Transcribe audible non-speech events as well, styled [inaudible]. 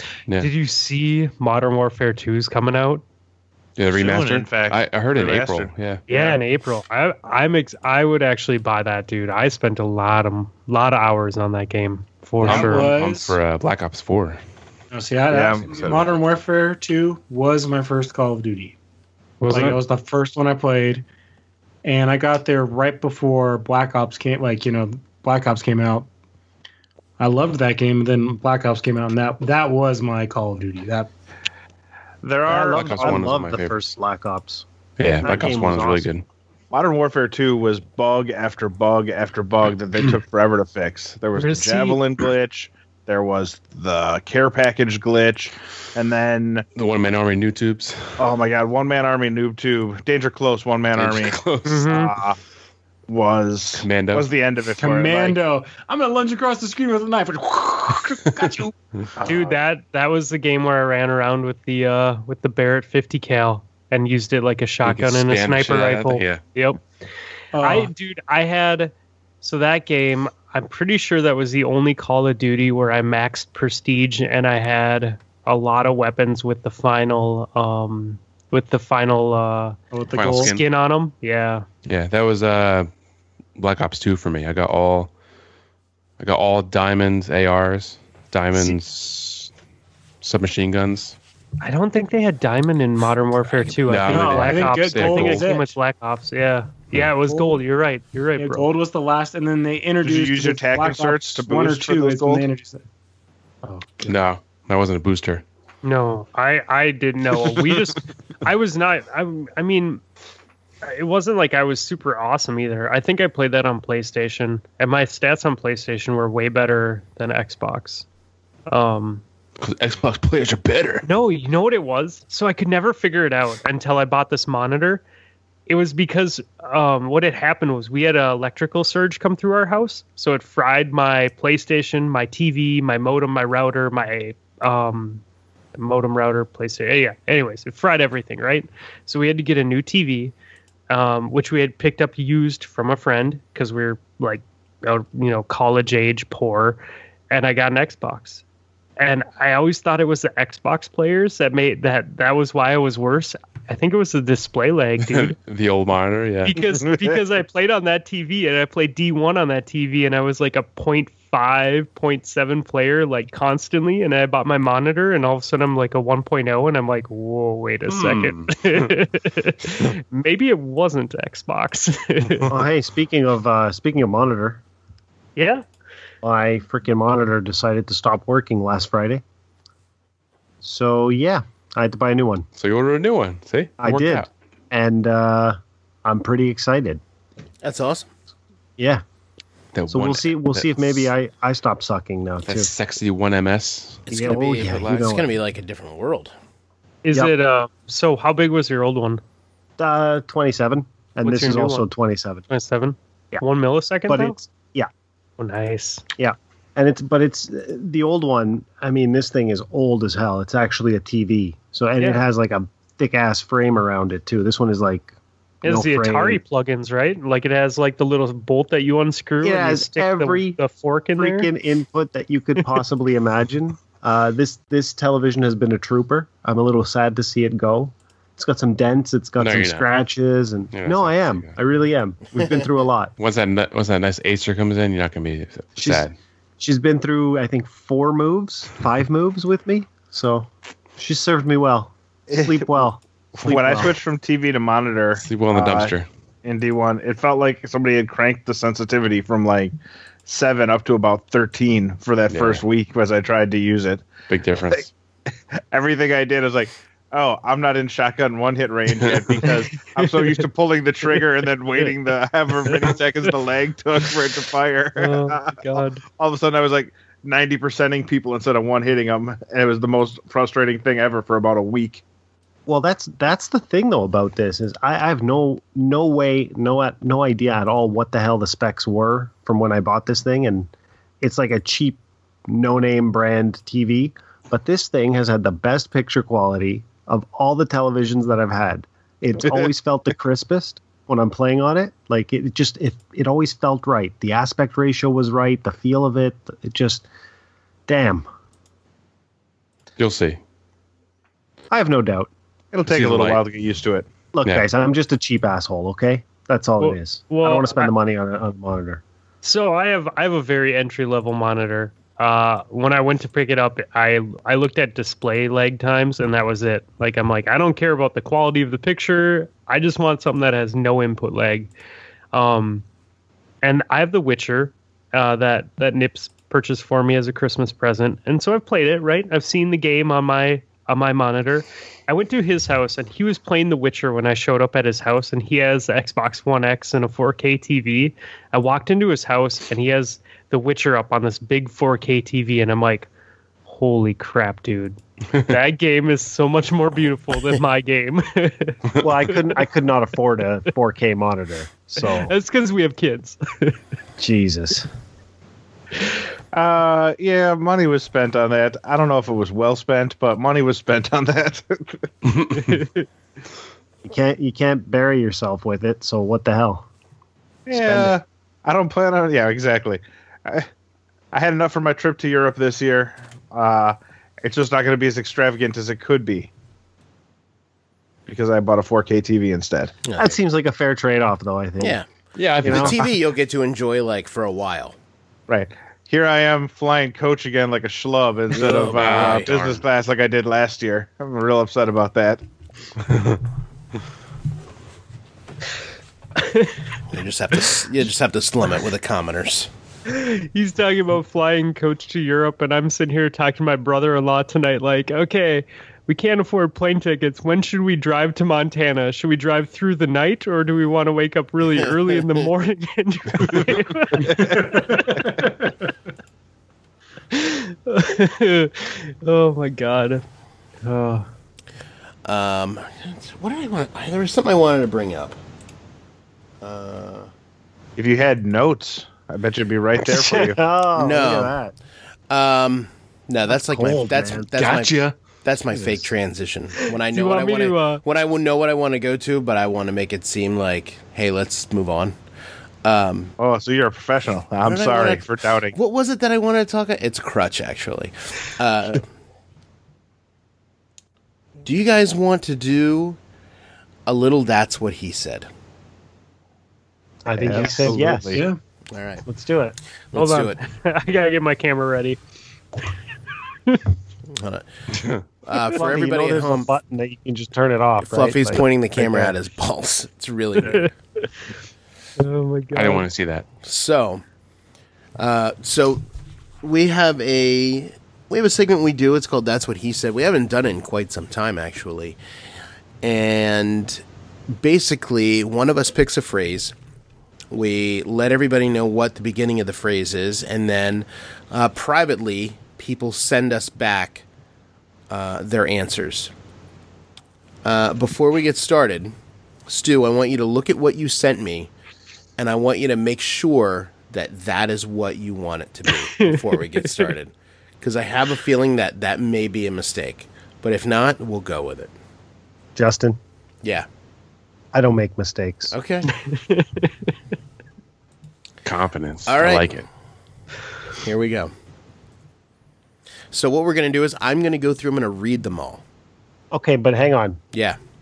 Yeah, Did you see Modern Warfare 2's coming out? yeah the Soon, remaster. in fact. I, I heard in April. Remastered. Yeah, Yeah, Yeah. in April. I I'm ex- I would actually buy that, dude. I spent a lot of lot of hours on that game for I'm, sure. I'm pumped Was- for uh, Black Ops Four. No, see, I, Yeah, I- I'm excited. Modern Warfare 2 was my first Call of Duty. Was like, it? it was the first one I played, and I got there right before Black Ops came. Like you know, Black Ops came out. I loved that game. Then Black Ops came out, and that that was my Call of Duty. That There I are love Black Ops I One is one of love my the favorites. first Black Ops. Yeah, That Black Ops game One was is really awesome. good. Modern Warfare 2 was bug after bug after bug that they took forever to fix. There was the Where's he? javelin glitch, there was the care package glitch, and then The one man army new tubes. [laughs] oh my god, one man army noob tube, danger close, one man army close. Mhm. uh, was Commando. was the end of it. for it. Like, commando. I'm gonna lunge across the screen with a knife. [laughs] [laughs] got you. uh, Dude, that that was the game where I ran around with the uh with the Barrett 50 cal and used it like a You could shotgun and a spam sniper shit out of rifle. it. Yeah, Yep. Uh, I dude, I had so that game. I'm pretty sure that was the only Call of Duty where I maxed prestige and I had a lot of weapons with the final um with the final uh Oh, with the Final goal. Skin. skin, on them. Yeah. yeah. That was uh, Black Ops Two for me. I got all, I got all diamonds, ARs, diamonds, submachine guns. I don't think they had diamond in Modern Warfare 2. No, I think Black didn't. I they Ops. think good I think gold it came was with Black Ops. Yeah. Yeah, it was Gold. gold. You're right. You're right, Yeah, bro. gold was the last, and then they Did you introduced. use your with Black tactic Ops search to one or boost for two those is when gold? they introduced it. Oh, good. No, that wasn't a booster. No, I I didn't know. We just I was not I I mean it wasn't like I was super awesome either. I think I played that on PlayStation and my stats on PlayStation were way better than Xbox. Um 'Cause Xbox players are better. [laughs] no, you know what it was? So I could never figure it out until I bought this monitor. It was because um, what had happened was we had an electrical surge come through our house, so it fried my PlayStation, my TV, my modem, my router, my um, modem, router, PlayStation. Yeah. Anyways, it fried everything, right? So we had to get a new TV, um, which we had picked up used from a friend because we are like, out- you know, college age, poor, and I got an Xbox and I always thought it was the Xbox players that made that. That was why I was worse. I think it was the display lag, dude. the old monitor. Yeah. [laughs] Because because I played on that TV and I played D1 on that TV and I was like a 0.5, 0.7 player like constantly. And I bought my monitor and all of a sudden I'm like a 1.0 and I'm like, whoa, wait a second. [laughs] Maybe it wasn't Xbox. [laughs] Oh, hey, speaking of uh, speaking of monitor, yeah. my freaking monitor decided to stop working last Friday. So yeah, I had to buy a new one, So you ordered a new one. See, It I worked did. out. and uh, I'm pretty excited. That's awesome. Yeah, That so one- we'll see. We'll see if that's- maybe I I stop sucking now that too. sexy one MS. It's Yeah, gonna be. oh, yeah, you it's know gonna it. be like a different world. Is Yep. it uh so how big was your old one? Uh, 27, and What's this your is new also one? 27. 27? Yeah. One millisecond? But though? it's yeah, oh, nice. and it's but it's uh, the old one. I mean, this thing is old as hell. It's actually a TV. So and it Yeah. has like a thick ass frame around it too. This one is like It's no the frame. Atari plugins, right? Like it has like the little bolt that you unscrew. It and you has stick the- every the, fork in there. freaking input that you could [laughs] possibly imagine. Uh, this this television has been a trooper. I'm a little sad to see it go. It's got some dents. It's got No, some you're not. scratches, and You're not no, sad I to am. see that. I really am. We've been through a lot. Once that ni- once that nice Acer comes in, you're not gonna be sad. She's- She's been through I think four moves, five moves with me. So she served me well. Sleep well. Sleep When I well. switched from TV to monitor Sleep well in the uh, dumpster. in D1, it felt like somebody had cranked the sensitivity from like seven up to about 13 for that Yeah. first week as I tried to use it. Big difference. everything I did was like, oh, I'm not in shotgun one hit range yet because I'm so used to pulling the trigger and then waiting the [laughs] however many seconds the lag took for it to fire. Oh [laughs] my god! All of a sudden, I was like 90 percenting people instead of one hitting them, and it was the most frustrating thing ever for about a week. well that's that's the thing though about this is I, I have no no way no no idea at all what the hell the specs were from when I bought this thing and it's like a cheap no name brand TV but this thing has had the best picture quality of all the televisions that I've had. It's always felt the crispest when I'm playing on it. Like it just it it always felt right. The aspect ratio was right. The feel of it. It just damn. You'll see. I have no doubt. It'll take See a the little light. while to get used to it. Look, Yeah. guys, I'm just a cheap asshole. Okay, that's all Well- it is. I well, don't want to spend I- the money on a, on a monitor. So I have I have a very entry level monitor. Uh, when I went to pick it up, I I looked at display lag times and that was it. Like I'm like I don't care about the quality of the picture. I just want something that has no input lag. Um, and I have The Witcher uh, that that Nips purchased for me as a Christmas present, and so I've played it. Right, I've seen the game on my on my monitor. I went to his house and he was playing The Witcher when I showed up at his house, and he has the Xbox One X and a 4K TV. I walked into his house and he has The Witcher up on this big 4K TV, and I'm like, "Holy crap, dude! That game is so much more beautiful than my game." [laughs] Well, I couldn't. I could not afford a 4K monitor. So [laughs] That's because we have kids. Jesus. Uh, yeah, money was spent on that. I don't know if it was well spent, but money was spent on that. [laughs] You can't you can't bury yourself with it. So what the hell? yeah, I don't plan on. Yeah, exactly. I, I had enough for my trip to Europe this year. Uh, it's just not going to be as extravagant as it could be because I bought a 4K TV instead. That seems like a fair trade off, though. I think. Yeah. Yeah, I think The TV you'll get to enjoy like for a while. Right here, I am flying coach again like a schlub instead Oh, of uh, boy. business class like I did last year. I'm real upset about that. You just have to you just have to slum it with the commoners. He's talking about flying coach to Europe, and I'm sitting here talking to my brother in law tonight, like, okay, we can't afford plane tickets. When should we drive to Montana? Should we drive through the night, or do we want to wake up really early in the morning and drive? [laughs] oh my god. Oh. Um, what did I want? There was something I wanted to bring up. Uh, If you had notes, I bet you'd be right there for you. Oh, look No. at that. um, no, that's, like my cold, that's man. that's my gotcha. that's my fake transition. When I Do know you what I want me want to to, uh, when I will know what I want to go to, but I want to make it seem like, hey, let's move on. Um, Oh, so you're a professional. I'm did I sorry wanna- for doubting. What was it that I wanted to talk about? It's crutch, actually. Uh, do you guys want to do a little that's what he said? I think he said yes. Absolutely. Yeah. All right. Let's do it. Let's Hold do on. it. [laughs] I gotta get my camera ready. Hold on. Uh, for Fluffy, you everybody know at there's home, a button that you can just turn it off. Fluffy's right? Like- pointing the camera at his balls. It's [laughs] really weird. Oh my god. I didn't want to see that. so, uh, so we have a we have a segment we do. It's called "That's What He Said." We haven't done it in quite some time, actually. And basically, one of us picks a phrase. We let everybody know what the beginning of the phrase is, and then uh, privately, people send us back uh, their answers. Uh, before we get started, Stu, I want you to look at what you sent me, and I want you to make sure that that is what you want it to be before we get started. Because I have a feeling that that may be a mistake. But if not, we'll go with it. Justin, Yeah. I don't make mistakes. Okay. Confidence. All I right. like it. Here we go. So what we're going to do is I'm going to go through. I'm going to read them all. Okay, but hang on. Yeah.